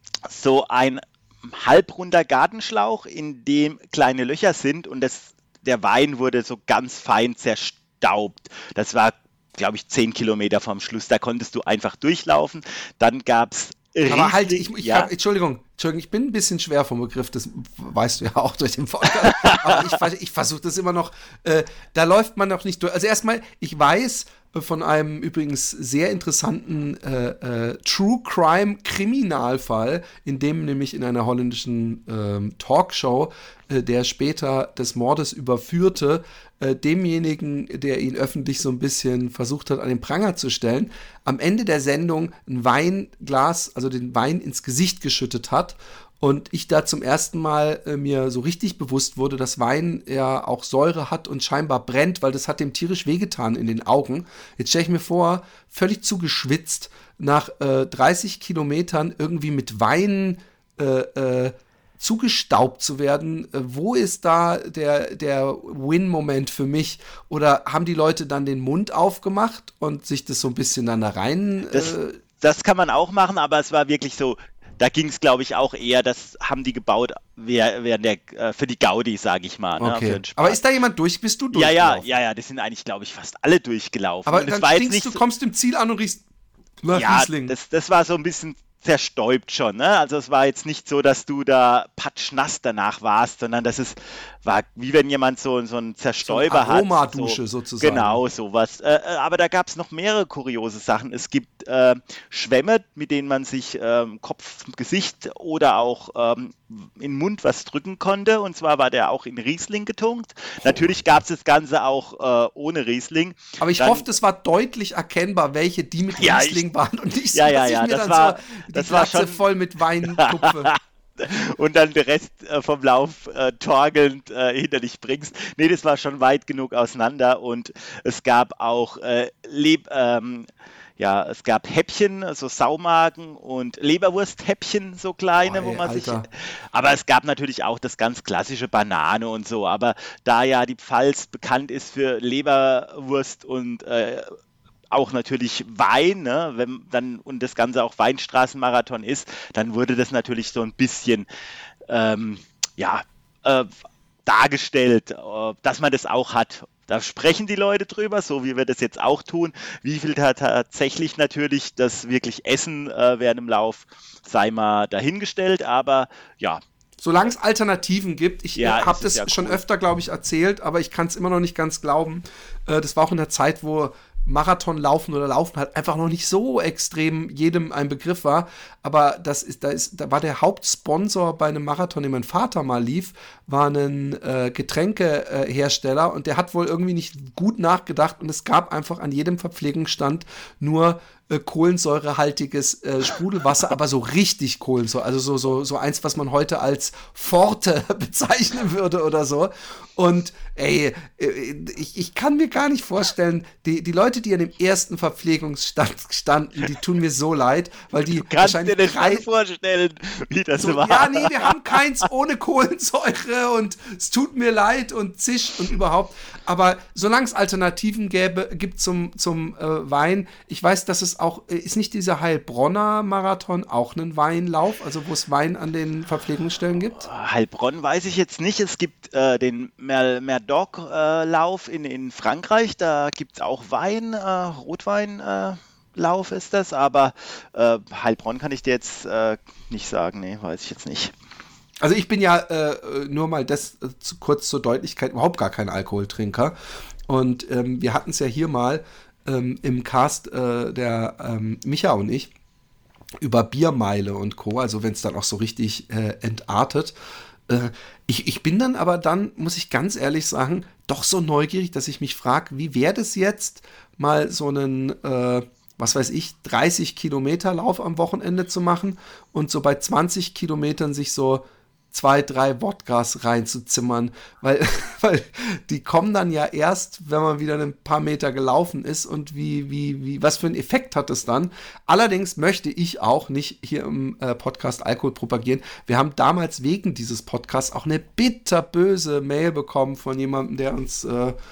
so ein halbrunder Gartenschlauch, in dem kleine Löcher sind und das, der Wein wurde so ganz fein zerstaubt. Das war, glaube ich, zehn Kilometer vom Schluss. Da konntest du einfach durchlaufen. Dann gab es aber halt, ich, ich ja. Entschuldigung, Entschuldigung, ich bin ein bisschen schwer vom Begriff, das weißt du ja auch durch den Podcast. aber ich, ich versuche das immer noch, äh, da läuft man noch nicht durch. Also erstmal, ich weiß, von einem übrigens sehr interessanten äh, äh, True Crime Kriminalfall, in dem nämlich in einer holländischen äh, Talkshow der später des Mordes überführte, äh, demjenigen, der ihn öffentlich so ein bisschen versucht hat, an den Pranger zu stellen, am Ende der Sendung ein Weinglas, also den Wein ins Gesicht geschüttet hat und ich da zum ersten Mal äh, mir so richtig bewusst wurde, dass Wein ja auch Säure hat und scheinbar brennt, weil das hat dem tierisch wehgetan in den Augen. Jetzt stelle ich mir vor, völlig zugeschwitzt, nach äh, 30 Kilometern irgendwie mit Wein äh, äh, zugestaubt zu werden. Äh, wo ist da der, der Win-Moment für mich? Oder haben die Leute dann den Mund aufgemacht und sich das so ein bisschen dann da rein... Das, äh, das kann man auch machen, aber es war wirklich so, da ging es, glaube ich, auch eher, das haben die gebaut während der, äh, für die Gaudi, sage ich mal. Ne, okay. Aber ist da jemand durch? Bist du durch? Ja, ja, ja, ja, das sind eigentlich, glaube ich, fast alle durchgelaufen. Aber dann stinkst, du kommst im Ziel an und riechst nach ja, Riesling. Das, das war so ein bisschen zerstäubt schon. Ne? Also es war jetzt nicht so, dass du da patschnass danach warst, sondern das ist, war wie wenn jemand so, so einen Zerstäuber so Aromadusche hat. So, sozusagen. Genau, sowas. Äh, äh aber da gab es noch mehrere kuriose Sachen. Es gibt äh, Schwämme, mit denen man sich ähm, Kopf, Gesicht oder auch ähm, in den Mund was drücken konnte. Und zwar war der auch in Riesling getunkt. Natürlich gab es das Ganze auch äh, ohne Riesling. Aber ich Dann, hoffe, es war deutlich erkennbar, welche die mit ja, Riesling ich, waren und nicht so, ja, ja, ja, das war, so das war schon voll mit Weintupfe. und dann den Rest äh, vom Lauf äh, torgelnd äh, hinter dich bringst. Nee, das war schon weit genug auseinander und es gab auch äh, Leb ähm, ja, es gab Häppchen, so Saumagen und Leberwursthäppchen, so kleine, oh, ey, wo man Alter. sich. Aber es gab natürlich auch das ganz klassische Banane und so. Aber da ja die Pfalz bekannt ist für Leberwurst und äh, auch natürlich Wein, ne? wenn dann und das Ganze auch Weinstraßenmarathon ist, dann wurde das natürlich so ein bisschen ähm, ja äh, dargestellt, äh, dass man das auch hat. Da sprechen die Leute drüber, so wie wir das jetzt auch tun. Wie viel tatsächlich natürlich das wirklich Essen äh, während dem Lauf sei mal dahingestellt, aber ja, solange es Alternativen gibt. Ich ja, habe das ja schon cool. öfter, glaube ich, erzählt, aber ich kann es immer noch nicht ganz glauben. Äh, das war auch in der Zeit, wo Marathon laufen oder laufen halt einfach noch nicht so extrem jedem ein Begriff war. Aber das ist, da ist, da war der Hauptsponsor bei einem Marathon, den mein Vater mal lief, war ein äh, Getränkehersteller und der hat wohl irgendwie nicht gut nachgedacht und es gab einfach an jedem Verpflegungsstand nur äh, kohlensäurehaltiges äh, Sprudelwasser, aber so richtig Kohlensäure, also so, so, so eins, was man heute als Forte bezeichnen würde oder so. Und ey, äh, ich, ich kann mir gar nicht vorstellen, die, die Leute, die an dem ersten Verpflegungsstand standen, die tun mir so leid, weil die du kannst wahrscheinlich dir das drei, vorstellen, wie das so, war. Ja, nee, wir haben keins ohne Kohlensäure und es tut mir leid und zisch und überhaupt. Aber solange es Alternativen gäbe, gibt zum, zum äh, Wein, ich weiß, dass es auch, äh, ist nicht dieser Heilbronner Marathon auch ein Weinlauf, also wo es Wein an den Verpflegungsstellen gibt? Heilbronn weiß ich jetzt nicht. Es gibt äh, den Merdoc-Lauf äh, in, in Frankreich, da gibt es auch Wein, äh, Rotwein. Äh, Lauf ist das, aber Heilbronn kann ich dir jetzt nicht sagen, nee, weiß ich jetzt nicht. Also ich bin ja äh, nur mal das äh, zu, kurz zur Deutlichkeit überhaupt gar kein Alkoholtrinker. Und ähm, wir hatten es ja hier mal ähm, im Cast äh, der ähm, Micha und ich über Biermeile und Co. Also wenn es dann auch so richtig äh, entartet. Äh, ich, ich bin dann aber dann, muss ich ganz ehrlich sagen, doch so neugierig, dass ich mich frage, wie wäre das jetzt, mal so einen äh, was weiß ich, 30 Kilometer Lauf am Wochenende zu machen und so bei 20 Kilometern sich so zwei, drei Wodkas reinzuzimmern, weil, weil die kommen dann ja erst, wenn man wieder ein paar Meter gelaufen ist und wie, wie, wie, was für einen Effekt hat es dann. Allerdings möchte ich auch nicht hier im äh, Podcast Alkohol propagieren. Wir haben damals wegen dieses Podcasts auch eine bitterböse Mail bekommen von jemandem, der uns äh,